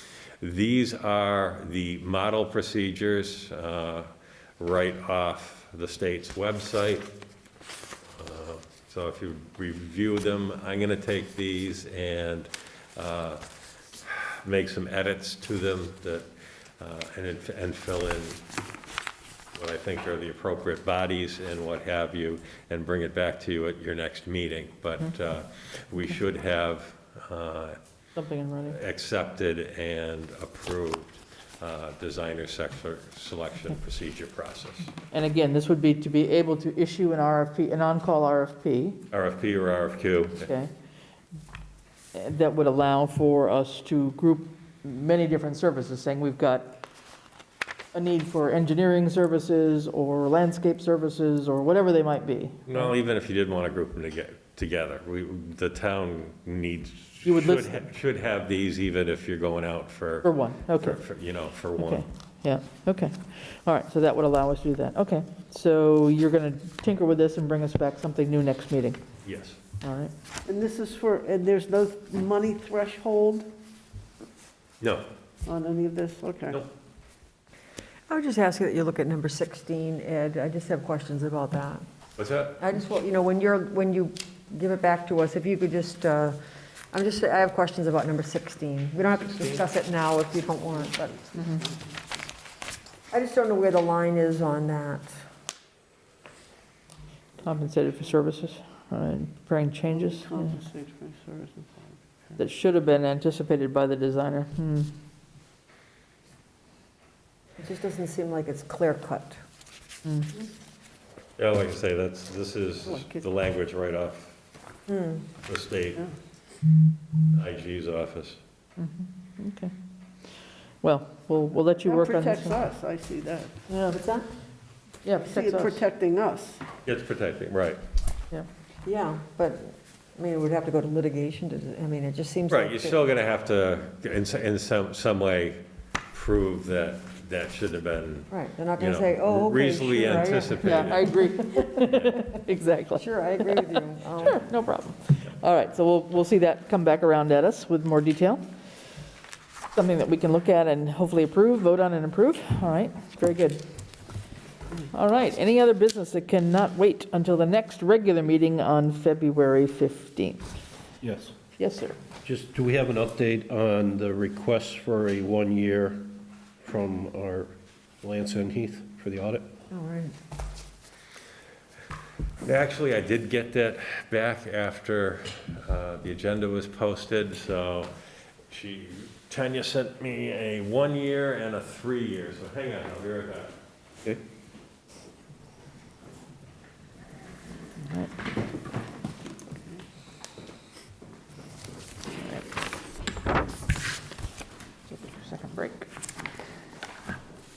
these are the model procedures uh, right off the state's website. Uh, So if you review them, I'm going to take these and uh, make some edits to them that, uh, and it- and fill in what I think are the appropriate bodies and what have you, and bring it back to you at your next meeting. Mm-hmm. But uh, we should have uh, Something in writing. accepted and approved uh, designer sector selection procedure process. And again, this would be to be able to issue an RFP, an on-call RFP, RFP or RFQ, okay? And That would allow for us to group many different services, saying we've got a need for engineering services or landscape services or whatever they might be. no, even if you did want to group them toge- together, we, the town needs, You would should list ha- should have these even if you're going out For for, one, okay. for- for, you know, for Okay, one. yeah, okay. All right, so that would allow us to do that. Okay, so you're going to tinker with this and bring us back something new next meeting, Yes. all right? And this is for, and there's no money threshold No, on any of this? Okay. Nope. I would just ask you that you look at number 16, Ed, I just have questions about that. what's that? I just want, you know, when you're, when you give it back to us, if you could just, uh, I'm just, I have questions about number 16. We don't have to discuss it now if you don't want, but I just don't know where the line is on that. Compensated for services, all right, preparing changes yeah, Compensate for service and quality. that should have been anticipated by the designer. Hmm. It just doesn't seem like it's clear cut. hmm, Yeah, like I say, that's, this is Like it- the language right off Hmm. the state IG's office. hmm, Okay. Well, we'll, we'll let you That work on this protects one. us, I see that. Yeah, What's that? Yeah, I See, it protects us. protecting us. It's protecting, right. Yeah, but, I mean, we'd have to go to litigation to, I mean, it just seems like. Right, you're it- still gonna have to, in, s- in some, some way, prove that that should have been, Right, they're not you going to say, oh, know, okay, reasonably sure, I- Yeah, I anticipated. agree. Exactly. Sure, I agree with you. Um, Sure, no problem. All right, so we'll, we'll see that come back around at us with more detail. Something that we can look at and hopefully approve, vote on and approve. All right, very good. All right, any other business that cannot wait until the next regular meeting on February 15th? Yes. Yes, sir. Just, do we have an update on the request for a one-year from our Lance and Heath for the audit? All right. Actually, I did get that back after, uh, the agenda was posted, so she, Tanya sent me a one-year and a three-year, so hang on, I'll be right back. Okay. Second break.